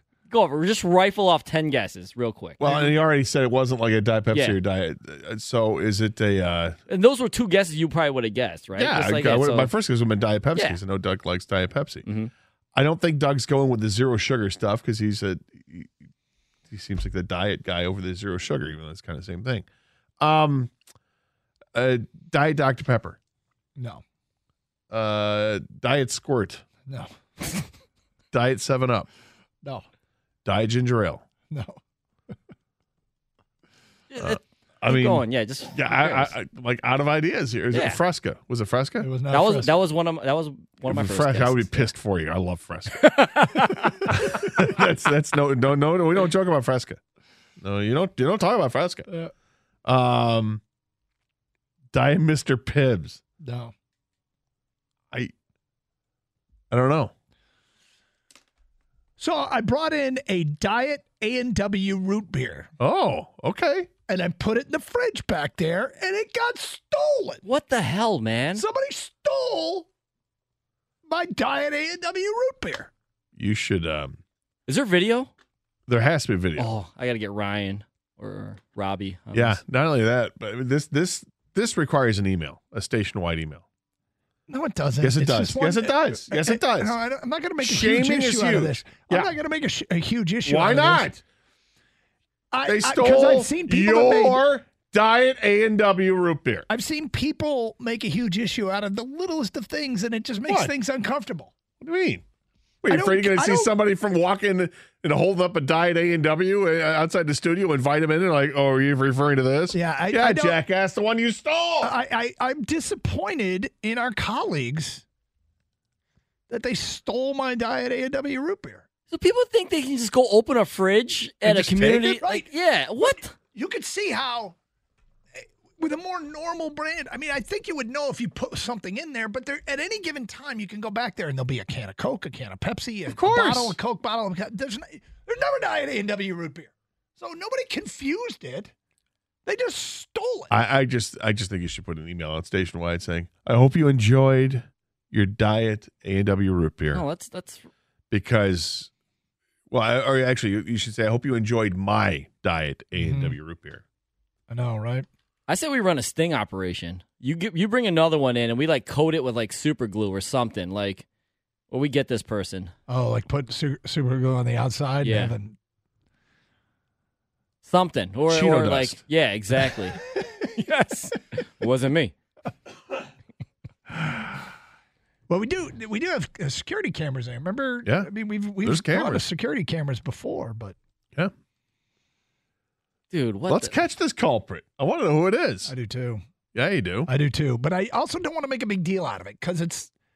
Go over. Just rifle off ten guesses real quick. Well, and you already said it wasn't like a diet Pepsi Yeah. or diet. uh, So is it a? Uh, and those were two guesses you probably would have guessed, right? Yeah, Just like I, I that, would- so- my first guess would have been diet Pepsi Yeah. because I know Doug likes diet Pepsi. Mhm. I don't think Doug's going with the zero sugar stuff because he's a he, he seems like the diet guy over the zero sugar, even though it's kind of the same thing. Um, uh, diet Dr Pepper, No, uh, diet Squirt, no, diet Seven Up, no, diet ginger ale. no. Yeah, it- I keep mean, going. Yeah, just yeah, who cares? I, I, I like out of ideas here. Is Yeah. it Fresca? Was it Fresca? It was not. that a was Frisco. that was one of my- that was one of my If it first. Fres- I guesses. would be pissed for you. I love Fresca. that's that's no no no no. We don't joke about Fresca. No, you don't you don't talk about Uh, Fresca. Um, die, Mister Pibbs. no. I I don't know. So I brought in a diet A and W root beer, Oh, okay. and I put it in the fridge back there, and it got stolen. What the hell, man? Somebody stole my diet A and W root beer. You should. Um, Is there video? there has to be a video. Oh, I gotta get Ryan or Robbie. on yeah. this. Not only that, but this this this requires an email, a station wide email. No, it doesn't. Yes, it It's does. just one- Uh, Yes, it does. Yes, it does. No, I don't- I'm not going to make a Shaming huge is issue out of huge. this. Yeah. I'm not going to make a, sh- a huge issue. Why out not? of this. I- They I- stole 'cause I've seen people that make- your diet A and W root beer. I've seen people make a huge issue out of the littlest of things, and it just makes What? things uncomfortable. What do you mean? What, I you afraid don't- you're going I to see don't- somebody from walking and holding up a diet A and W uh, outside the studio, invite them in, and like, oh, are you referring to this? Yeah, I- yeah, I don't- jackass, the one you stole. I, I, I'm disappointed in our colleagues that they stole my diet A and W root beer. So people think they can just go open a fridge at a just take community. it? Like, yeah. What? You could see how, eh, with a more normal brand, I mean, I think you would know if you put something in there. But there, at any given time, you can go back there and there'll be a can of Coke, a can of Pepsi, a course. bottle of Coke, bottle of there's n- there's never diet A and W root beer, so nobody confused it. They just stole it. I, I just, I just think you should put an email out station-wide saying, I hope you enjoyed your diet A and W root beer Oh, No, that's that's because, well, I, or Mm-hmm. actually, you, you should say, I hope you enjoyed my diet A and W root beer. I know, right? I say we run a sting operation. You get, you bring another one in, and we like coat it with like super glue or something. Like, well, we get this person Oh, like put su- super glue on the outside. Yeah. And then, something, or, Cheeto or dust. like, yeah, exactly. yes, wasn't me. well, we do we do have uh, security cameras there. Remember? Yeah. I mean, we've we've There's brought up cameras. security cameras before, but Dude, what? Let's the- catch this culprit. I want to know who it is. I do too. Yeah, you do. I do too. But I also don't want to make a big deal out of it because it's,